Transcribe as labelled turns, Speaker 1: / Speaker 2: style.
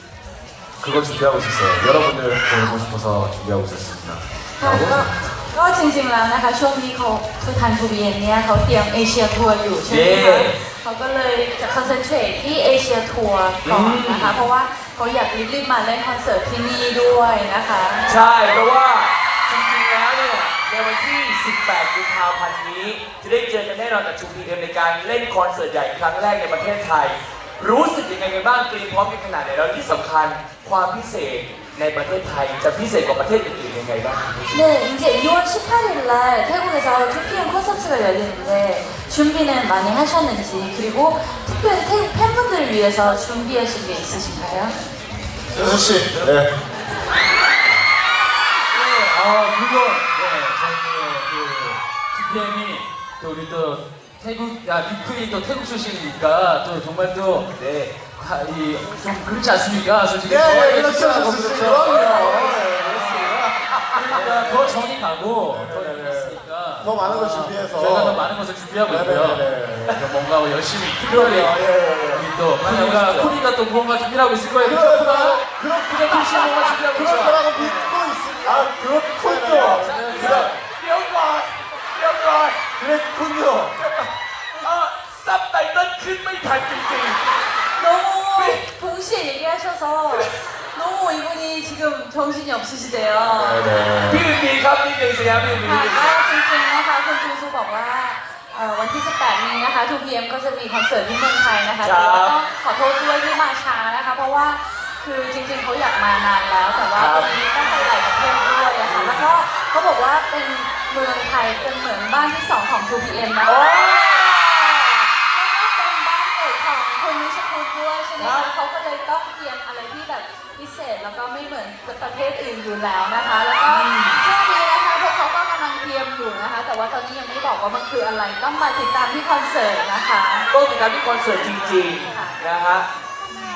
Speaker 1: 그걸 준비하고 있었어요. 여러분들 보고 싶어서 준비하고 있었습니다.
Speaker 2: ก็ ก็จริงๆแล้วนะคะ ช่วงนี้เขาคือทางทูบีเอ็นเนี่ยเขาเตรียมเอเชียทัวร์อยู่ใช่ไหมคะ
Speaker 3: เย้
Speaker 2: เขาก็เลยจะคอนเซนเทรตที่เอเชียทัวร์ก่อนนะคะ เพราะว่าเขาอยากรีบๆมาเล่นคอนเสิร์ตที่นี่ด้วยนะคะ
Speaker 3: ใช่เพราะว่าจริงๆแล้วเนี่ยในวันที่ 18 กุมภาพันธ์นี้ จะได้เจอกันแน่นอนกับ 2PM ในการเล่นคอนเสิร์ตใหญ่ครั้งแรกในประเทศไทย รู้สึกยังไงกันบ้างเตรียมพร้อมกันขนาดไหนแล้วที่สำคัญความพิเศษ ในประเทศไทยจะพิเศษกว่าประเทศอื่นยังไงบ้าง
Speaker 2: 네 이제 2월 18일 날 태국에서 투피엠 콘서트가 열리는데 준비는 많이 하셨는지 그리고 특별히 태국 팬분들을 위해서 준비하신 게 있으신가요?
Speaker 4: 현수 씨, 네.
Speaker 5: 네, 아 물론 네, 저희 그 TPM이 또 우리 또 태국 아 미프이 또 태국 출신이니까 또 정말 또 네. 아, 이, 좀 그렇지 않습니까? 솔직히.
Speaker 4: 네,
Speaker 5: 네,
Speaker 4: 그렇죠,
Speaker 5: 그렇죠.
Speaker 4: 그럼요.
Speaker 5: 그러니까 더 정이 가고, 더 열려 있으니까. 네, 네.
Speaker 4: 더 많은 걸 준비해서.
Speaker 5: 저희가 더 많은 것을 준비하고
Speaker 4: 네,
Speaker 5: 있고요. 뭔가 뭐 열심히. 그러네요.
Speaker 4: 예, 예.
Speaker 5: 우리 또, 쿠니가, 쿠니가 또 뭔가 준비하고 있을 거예요. 그렇죠, 그렇구나.
Speaker 4: 그렇구나.
Speaker 5: 그렇구나. 뭔가 준비하고
Speaker 4: 그럴
Speaker 5: 있죠.
Speaker 4: 거라고 믿고 있습니다. 아, 그렇군요.
Speaker 3: 그래, 영광, 영광.
Speaker 4: 그랬군요.
Speaker 3: 아, 쌉다 일단 큰메이 갈게 있게.
Speaker 2: 너무 동시에 얘기하셔서 너무 이분이 지금 정신이 없으시대 요.
Speaker 3: พี่หนึ่งปีครับนี่หนึ่งสยามพี่หนึ่งปี
Speaker 2: ค่ะก็จริงๆนะคะคุณจูซูบอกว่าเอ่อวันที่ 18 นี้นะคะ 2PM ก็จะมีคอนเสิร์ตที่เมืองไทยนะคะแต่ว่าต้องขอโทษด้วยที่มาช้านะคะ เพราะว่าคือจริงๆเขาอยากมานานแล้ว แต่ว่าวันนี้ต้องไปหลายประเทศด้วยนะคะแล้วก็เขาบอกว่าเป็นเมืองไทยเป็นเหมือนบ้านที่สองของ 2PM นะ
Speaker 3: โอ้
Speaker 2: คะ คุณนิชคุณด้วยใช่ไหม
Speaker 3: ครั
Speaker 2: คะ
Speaker 3: บ
Speaker 2: เขาก็เลยต้องเตรียมอะไรที่แบบพิเศษแล้วก็ไม่เหมือนประเทศอื่นอยู่แล้วนะคะ แล้วก็ช่วงนี้นะคะพวกเขาก็กำลังเตรียมอยู่นะคะ แต่ว่าตอนนี้ยังไม่บอกว่ามันคืออะไรต้องมาติดตามที่คอนเสิร์ตนะคะ
Speaker 3: ต้องติดตามที่คอนเสิร์ตจริงๆนะฮะ